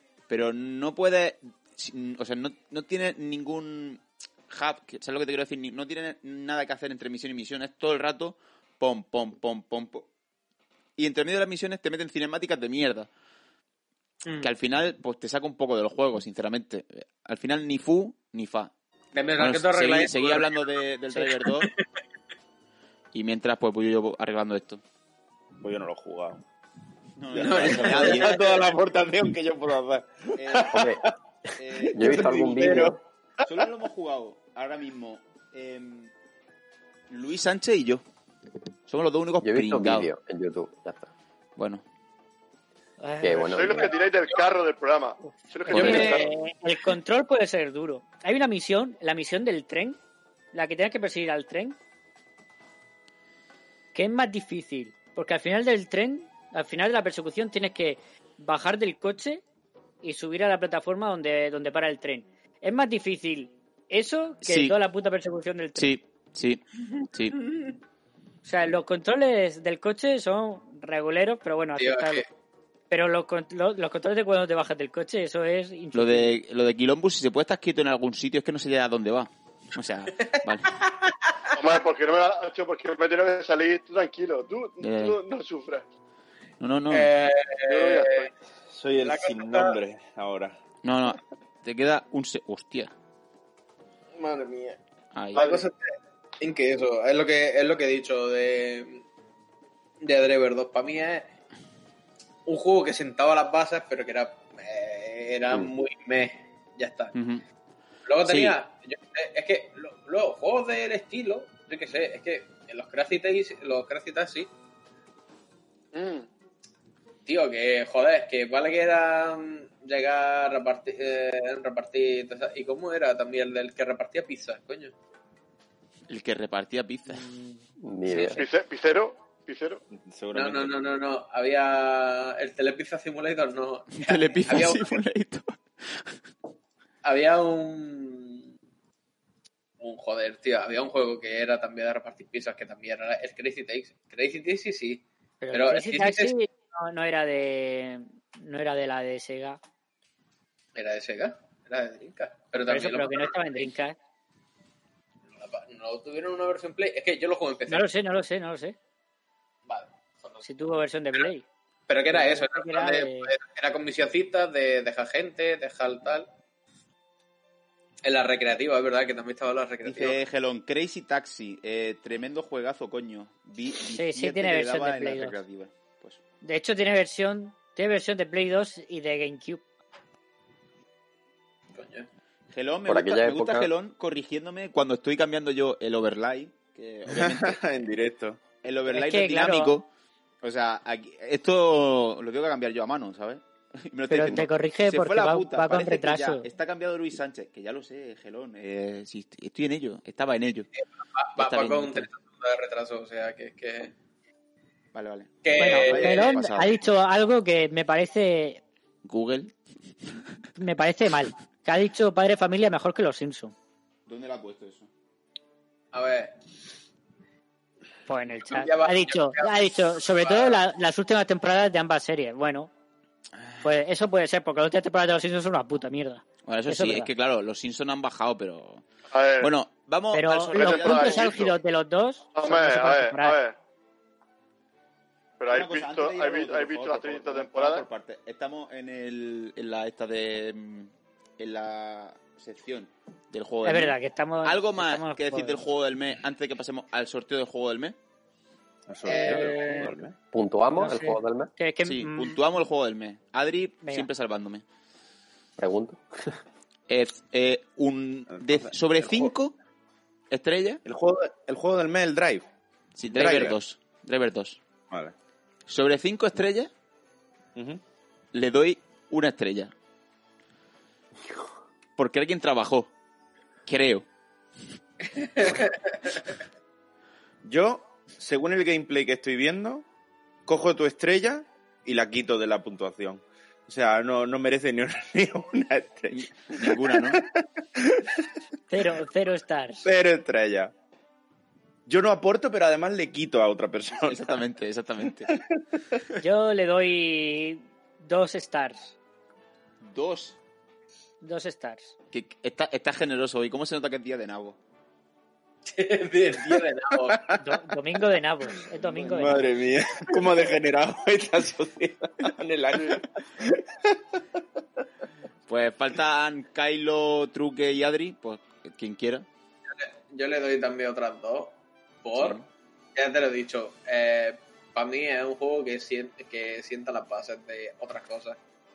pero no puede, o sea, no, no tiene ningún hub, que- ¿sabes lo que te quiero decir? Ni- No tiene nada que hacer entre misión y misión, es todo el rato pom, pom, pom, pom, pom. Y entre medio de las misiones te meten cinemáticas de mierda, Mm. que al final pues te saca un poco del juego, sinceramente. Eh, Al final ni fu ni fa. de menos Bueno, que tú arreglas seguí, eso, seguí ¿verdad? hablando de- del Driver 2 y mientras pues voy yo arreglando esto. Pues yo no lo he jugado. No, No, no, no. nadie. Esa es toda la aportación que yo puedo hacer. Eh, Hombre, eh, yo he visto algún vídeo. Solo lo hemos jugado ahora mismo em, Luis Sánchez y yo. Somos los dos únicos Yo he visto pringados. vídeos en YouTube. Ya está. Bueno, Eh, Ah, Qué bueno. Soy los que tiráis del carro del programa. Soy los que Eh, Oye, tiráis del carro. el control puede ser duro. Hay una misión, la misión del tren, la que tienes que perseguir al tren, que es más difícil, porque al final del tren, al final de la persecución tienes que bajar del coche y subir a la plataforma donde, donde para el tren. Es más difícil eso que Sí. toda la puta persecución del tren. sí, sí, sí. O sea, los controles del coche son reguleros, pero bueno, Tío, aceptables. es que- Pero los, con- los, los controles de cuando te bajas del coche, eso es... Lo de, lo de Quilombus, si se puede estar quieto en algún sitio, es que no sé ya a dónde va. O sea, vale. Omar, porque no me la- tío, porque me tengo que salir tú tranquilo. Tú Eh. no, no sufras. No, no, no. Eh, Yo ya estoy. Soy el La cosa sin está- nombre ahora. No, no. Te queda un... se- Hostia. madre mía. Ahí. La cosa está en que eso, es lo que, es lo que he dicho de, de Drever 2. Para mí es un juego que sentaba las bases, pero que era, eh, era Mm. muy meh. Ya está. Ujú. Luego Sí. tenía. yo qué sé, es que lo- luego, juegos del estilo, yo qué sé, es que en los Crazy Taxi, los Crazy Taxi, Mm. tío, que joder, que vale que era mm, llegar a repartir. eh, repartir todas esas- ¿Y cómo era también el del que repartía pizzas, coño? El que repartía pizzas. Ni idea. Pice- Picero, picero. No, Seguramente. no, no, no, no. Había. El Telepizza Simulator, no. Telepizza Había un- Simulator. Había un. Un joder, tío. Había un juego que era también de repartir pizzas, que también era el Crazy Taxi. Crazy Taxi, sí. Pero, Pero Crazy sí, sí, Taxi sí. no, no era de no era de la de Sega. Era de Sega, era de Dreamcast. Pero Por también eso, lo, pero que no estaba en Dreamcast. no, tuvieron una versión Play. Es que yo lo jugué en PC. No lo sé, no lo sé, no lo sé. Vale. Pues no sé. Si tuvo versión de Play. Pero que era Pero eso, creo que era, era de- de- era con misioncitas de dejar gente, dejar tal. En la recreativa, es verdad, que también estaba en la recreativa. Dice Gelón, Crazy Taxi, eh, tremendo juegazo, coño. Vi, sí, tiene versión de Play dos. recreativa. Pues, De hecho, tiene versión tiene versión de Play 2 y de GameCube. Coño. Gelón, me Por gusta, aquella me gusta época- Gelón corrigiéndome cuando estoy cambiando yo el overlay, que obviamente en directo. el overlay Es no que, es dinámico. O sea, aquí- esto lo tengo que cambiar yo a mano, ¿sabes? Y me lo está Pero diciendo, te corrige "Se porque fue la va, puta, va con parece que ya retraso. Está cambiado Luis Sánchez, que ya lo sé, Gelón. eh, sí, estoy en ello, estaba en ello. Va, Ya va- está va bien, con ya 30 segundos de retraso, o sea, que. que, Vale, vale. que- Bueno, Eh, Pelón pasado. ha dicho algo que me parece Google, me parece mal. Que ha dicho padre familia mejor que los Simpsons. ¿dónde lo ha puesto eso? A ver, Pues en el chat. Ya va- Ha dicho, ya va- ha dicho, sobre va. todo la- las últimas temporadas de ambas series. Bueno, pues eso puede ser, porque las últimas temporadas de los Simpsons son una puta mierda. Bueno, Eso eso, es sí, es, verdad. que claro, los Simpsons han bajado, pero. A ver. Bueno, vamos Pero al los sorteo. Pero por puntos ahí, álgidos de los dos. son Hombre, las a últimas ver, a temporadas. ver. Pero Una habéis cosa, visto, antes de ir habéis a visto, otro, habéis visto las 30 por favor, por favor, temporadas. por parte. Estamos en, el, en la esta de. mm, En la sección del juego Es del verdad mes. que estamos. ¿Algo más estamos en que el decir del juego. juego del mes antes de que pasemos al sorteo del juego del mes? Eso Eh, es enorme. ¿Puntuamos No Ah, el sé. juego del mes? Que, que, Sí, mm, puntuamos el juego del mes. Adri Venga. siempre salvándome. Pregunto. Es, eh, un de- Entonces, sobre el juego- 5 estrellas. El juego, el juego del mes, el Drive. Sí, Driver Driver. 2. Driver 2. Vale. Sobre 5 estrellas le doy una estrella. Porque alguien trabajó. Creo. Yo, según el gameplay que estoy viendo, cojo tu estrella y la quito de la puntuación. O sea, no, no merece ni una, ni una estrella. Ninguna, ¿no? Cero, cero stars. Cero estrella. Yo no aporto, pero además le quito a otra persona. Exactamente, exactamente. Yo le doy dos stars. Dos. Dos stars. Que que está, está generoso hoy. ¿Cómo se nota que es día de nabo? de- de nabo. Do- domingo de Nabos. Es domingo de Nabos. Madre mía, cómo ha degenerado esta sociedad en el año. Pues faltan Kylo, Truque y Adri. Pues quien quiera. Yo le doy también otras dos. Por, Sí. ya te lo he dicho, eh, para mí es un juego que, sien- que sienta las bases de otras cosas.